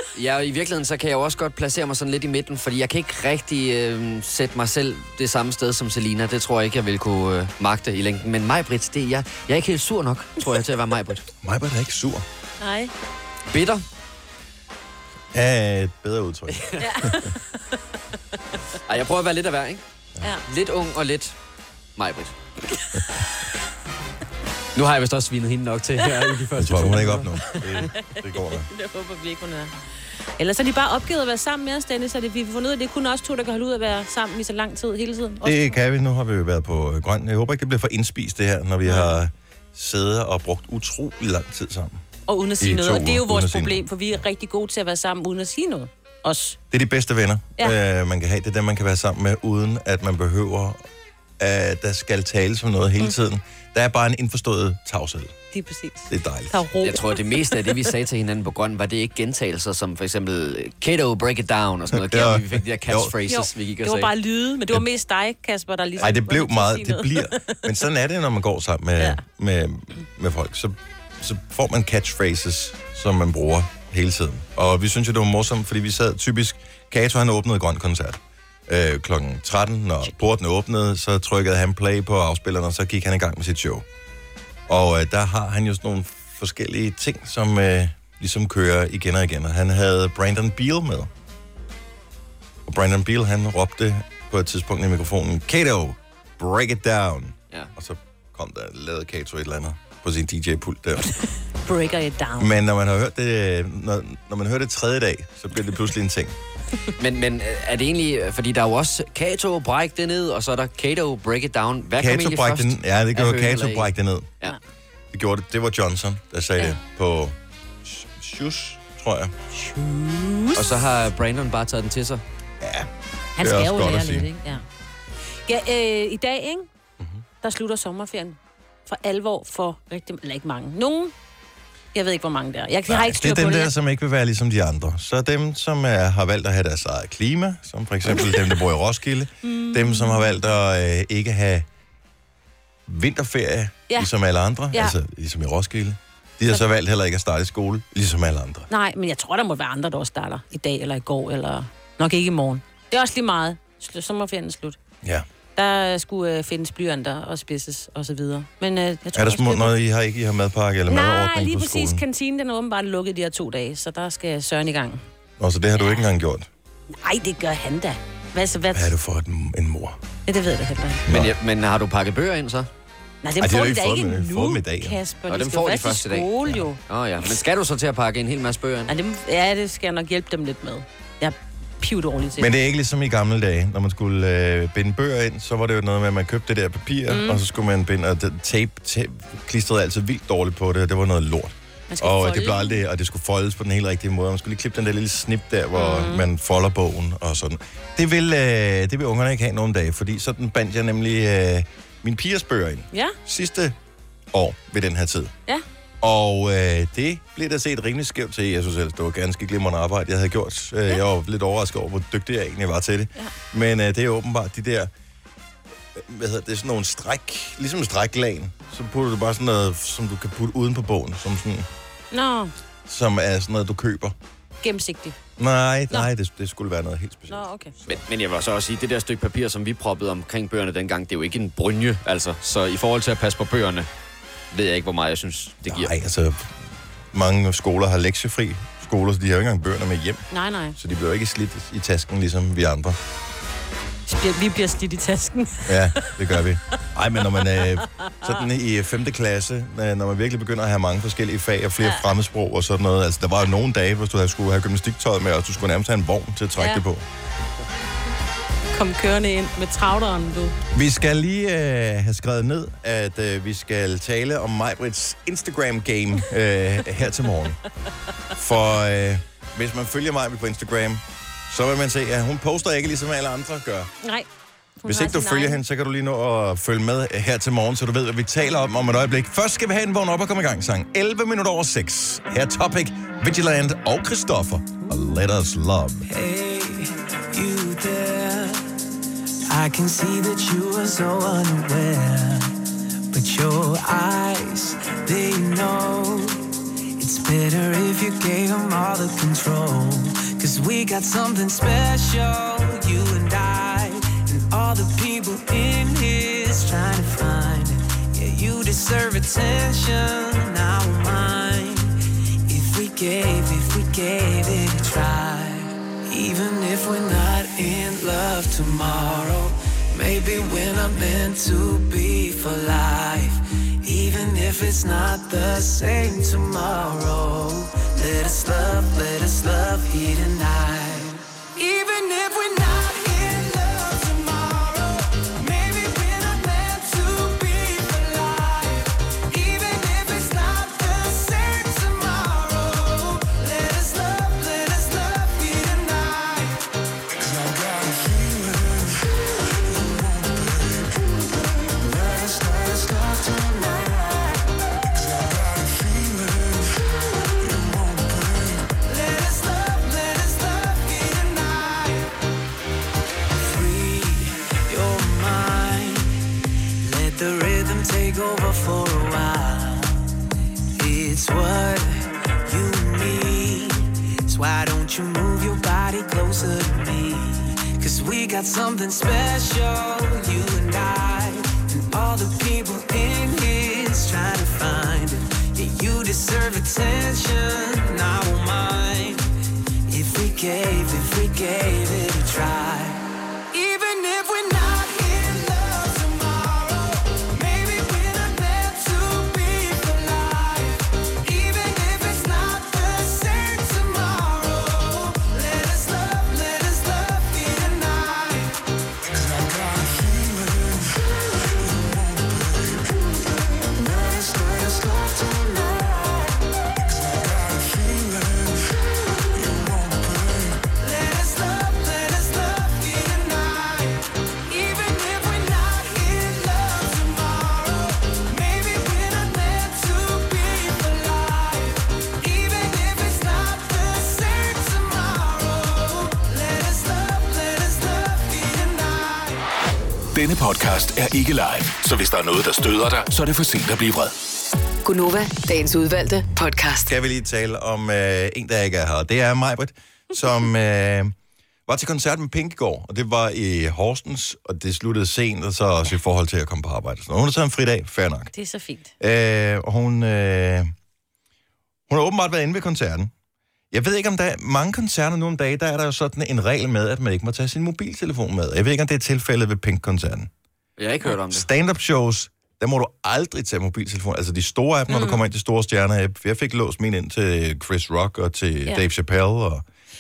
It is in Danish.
jeg, i virkeligheden, så kan jeg jo også godt placere mig sådan lidt i midten, fordi jeg kan ikke rigtig øh, sætte mig selv det samme sted som Selina. Det tror jeg ikke, jeg vil kunne øh, magte i længden. Men mig, Britt, det er jeg. Jeg er ikke helt sur nok, tror jeg, til at være mig, Britt. Mig er ikke sur. Nej. Bitter. Ja, et bedre udtryk. Ej, jeg prøver at være lidt af hver, ikke? Ja. Lidt ung og lidt mig, Britt. nu har jeg vist også svinet hende nok til her i de Jeg første tror, hun er ikke op nu. Det, det går da. Det håber vi ikke, hun er. Ellers er de bare opgivet at være sammen med os, Dennis, så det, vi får fundet ud af, at det er kun os to, der kan holde ud at være sammen i så lang tid hele tiden. Også Det kan vi. Nu har vi jo været på øh, grøn. Jeg håber ikke, det bliver for indspist det her, når vi har siddet og brugt utrolig lang tid sammen. Og uden at I sige noget. to Og det er jo uger, uden at vores sige problem, noget. for vi er rigtig gode til at være sammen uden at sige noget. Os. Det er de bedste venner, Ja. ja. øh, man kan have. Det er dem, man kan være sammen med, uden at man behøver, at der skal tales om noget hele tiden. Der er bare en indforstået tavshed. Det er præcis. Det er dejligt. Der er ro. Jeg tror, det meste af det, vi sagde til hinanden på grøn, var det ikke gentagelser, som for eksempel kiddo, break it down og sådan noget. Ja. Kære, vi fik de der Jo, catchphrases, vi gik og det var sagde. bare lyde, men det var mest dig, Kasper, der ligesom... Nej, det blev var nødt til at sige meget. Det noget. bliver. Men sådan er det, når man går sammen med, Ja. ja. med, med folk. Så, så får man catchphrases, som man bruger hele tiden. Og vi synes jo, det var morsomt, fordi vi sad typisk... Kato, han åbnede Grøn Koncert øh, klokken 13. Når porten åbnede, så trykkede han play på afspilleren, og så gik han i gang med sit show. Og øh, der har han jo sådan nogle forskellige ting, som øh, ligesom kører igen og igen. Og han havde Brandon Beal med. Og Brandon Beal, han råbte på et tidspunkt i mikrofonen, Kato, break it down. Ja. Og så kom der, lavede Kato et eller andet på sin DJ-pult der. Breaker it down. Men når man har hørt det, når, når man hører det tredje dag, så bliver det pludselig en ting. Men, men øh, er det egentlig, øh, fordi der er jo også Kato, break det ned, og så er der Kato, break it down. Hvad kom Kato egentlig bræk først? Altså, det ned. Ja, det af gjorde Kato hønelag? bræk det ned. Ja. Det gjorde det. Det var Johnson, der sagde Ja. ja. det på Sh- Shoes, tror jeg. Og så har Brandon bare taget den til sig. Han det er skal også jo godt at lære sige. Mhm. lidt, ikke? Ja. ja øh, I dag, ikke? Der slutter sommerferien. For alvor for rigtig... Eller ikke mange. Nogen. Jeg ved ikke, hvor mange der er. Jeg har ikke det styr er på dem det. der, som ikke vil være ligesom de andre. Så dem, som er, har valgt at have deres eget klima, som for eksempel dem, der bor i Roskilde. Mm. Dem, som har valgt at øh, ikke have vinterferie, Ja. ja. ligesom alle andre, Ja. ja. altså ligesom i Roskilde. De har så valgt heller ikke at starte i skole, ligesom alle andre. Nej, men jeg tror, der må være andre, der også starter i dag eller i går, eller nok ikke i morgen. Det er også lige meget. Sl- Sommerferien er slut. Ja. Der skulle øh, findes blyanter og spidses og så videre. Men øh, jeg tror, Er der også, små, det- når I har ikke I har madpakke eller Nej, madordning lige på præcis. skolen? Kantinen den er åbenbart lukket de her to dage, så der skal Søren i gang. Og så det har du ikke engang gjort. Nej, det gør han da. Hvad så, hvad? Hvad er du for en, en mor? Ja, det ved jeg da heller ikke. Men, Nå. ja, men har du pakket bøger ind så? Nej, dem Ej, det får har du de ikke da fået ikke dem, de har endnu, fået dem i dag, jo. Kasper. Nå, de dem skal får jo de først i først i dag. skole, jo. Åh oh, ja, men skal du så til at pakke en hel masse bøger ind? Ja, dem, ja, det skal jeg nok hjælpe dem lidt med. Jeg er pivet dårlig til. Men det er ikke ligesom i gamle dage, når man skulle øh, binde bøger ind, så var det jo noget med, at man købte det der papir, mm. og så skulle man binde, og det, tape, tape klistrede altid vildt dårligt på det, og det var noget lort. Man skal Og folde det blev den. aldrig, og det skulle foldes på den helt rigtige måde. Man skulle lige klippe den der lille snip der, hvor mm. man folder bogen og sådan. Det vil, øh, det vil ungerne ikke have nogle dage, fordi sådan bandt jeg nemlig øh, min pigers bøger ind Ja, sidste år ved den her tid. ja. Og øh, det blev der set rimelig skævt til. Jeg synes ellers, det var ganske glimrende arbejde, jeg havde gjort. Øh, Jeg var lidt overrasket over, hvor dygtig jeg egentlig var til det. Ja. Men øh, det er åbenbart de der... øh, Hvad hedder det? Sådan nogle stræk... Ligesom stræklagen. Så putter du bare sådan noget, som du kan putte uden på bogen. Som, sådan, Nå, som er sådan noget, du køber. gennemsigtig. Nej, nej, det, det skulle være noget helt specielt. Nå, okay. Men, men jeg vil så også sige, det der stykke papir, som vi proppede omkring bøgerne dengang, det er jo ikke en brynje, altså. Så i forhold til at passe på bøgerne, ved jeg ikke, hvor meget jeg synes, det giver. Nej, altså... Mange skoler har lektiefri skoler, så de har jo ikke engang bøgerne med hjem. Nej, nej. Så de bliver jo ikke slidt i tasken, ligesom vi andre. Bliver- Vi bliver slidt i tasken. Ja, det gør vi. Ej, men når man er sådan i 5. klasse, øh, når man virkelig begynder at have mange forskellige fag og flere ja. fremmedsprog og sådan noget. Altså, der var jo nogle dage, hvor du havde- skulle have gymnastiktøj med, og du skulle nærmest have en vogn til at trække ja. Ja. det på. Kom kørende ind med travleren, du. Vi skal lige øh, have skrevet ned, at øh, vi skal tale om Majbrits Instagram-game øh, her til morgen. For øh, hvis man følger Majbrit på Instagram, så vil man se, at hun poster ikke ligesom alle andre gør. Nej. Hun Hvis har ikke du sin følger egen- hende, så kan du lige nå at følge med her til morgen, så du ved, hvad vi taler om om et øjeblik. Først skal vi have en vågn op og komme i gang sang. 11 minutter over 6. Her er Topic, Vigilant og Christoffer. Og let us love. Hey, you there? I can see that you are so unaware. But your eyes, they know. It's better if you gave them all the control. Cause we got something special, you and I. And all the people in here's trying to find. it. Yeah, you deserve attention, I will mine. If we gave, if we gave it a try, even if we're not in love tomorrow, maybe we're not meant to be for life. Even if it's not the same tomorrow, let us love, let us love here tonight. Even if we're not in love tomorrow, maybe we're not meant to be for life. Even if it's not the same tomorrow, let us love, let us love here tonight. Let us love, let us love here tonight. Free your mind. Let the rhythm take over for a while. It's what you need. So why don't you move your body closer to me? Cause we got something special, you and I. And all the people in here's trying to find it. Yeah, you deserve attention, I won't mind. If we gave, if we gave it a try. Even if we're not in love tomorrow, maybe we're not meant to be for life. Even if it's not the same tomorrow, let us love, let us love here tonight. Let us love, let us love here tonight. Even if we're not in love tomorrow, maybe we're not meant to be for life. Even if it's not the same tomorrow, let us love, let us love here tonight. Denne podcast er ikke live, så hvis der er noget, der støder dig, så er det for sent at blive vred. Gunova, dagens udvalgte podcast. Skal vi lige tale om øh, en, der ikke er her. Det er Majbrit, som øh, Var til koncert med Pink i går, og det var i Horsens, og det sluttede sent, og så også i forhold til at komme på arbejde. og Sådan. noget. Hun har taget en fridag, fair nok. Det er så fint. Øh, og hun, øh, hun har åbenbart været inde ved koncerten. Jeg ved ikke, om der er mange koncerter nu om dagen, der er der jo sådan en regel med, at man ikke må tage sin mobiltelefon med. Jeg ved ikke, om det er tilfældet ved Pink-koncerten. Jeg har ikke hørt om det. Stand-up shows, der må du aldrig tage mobiltelefon. Altså de store af dem, mm. når du kommer ind til store stjerner. Jeg- Jeg fik låst min ind til Chris Rock og til Ja. yeah. Dave Chappelle. Og,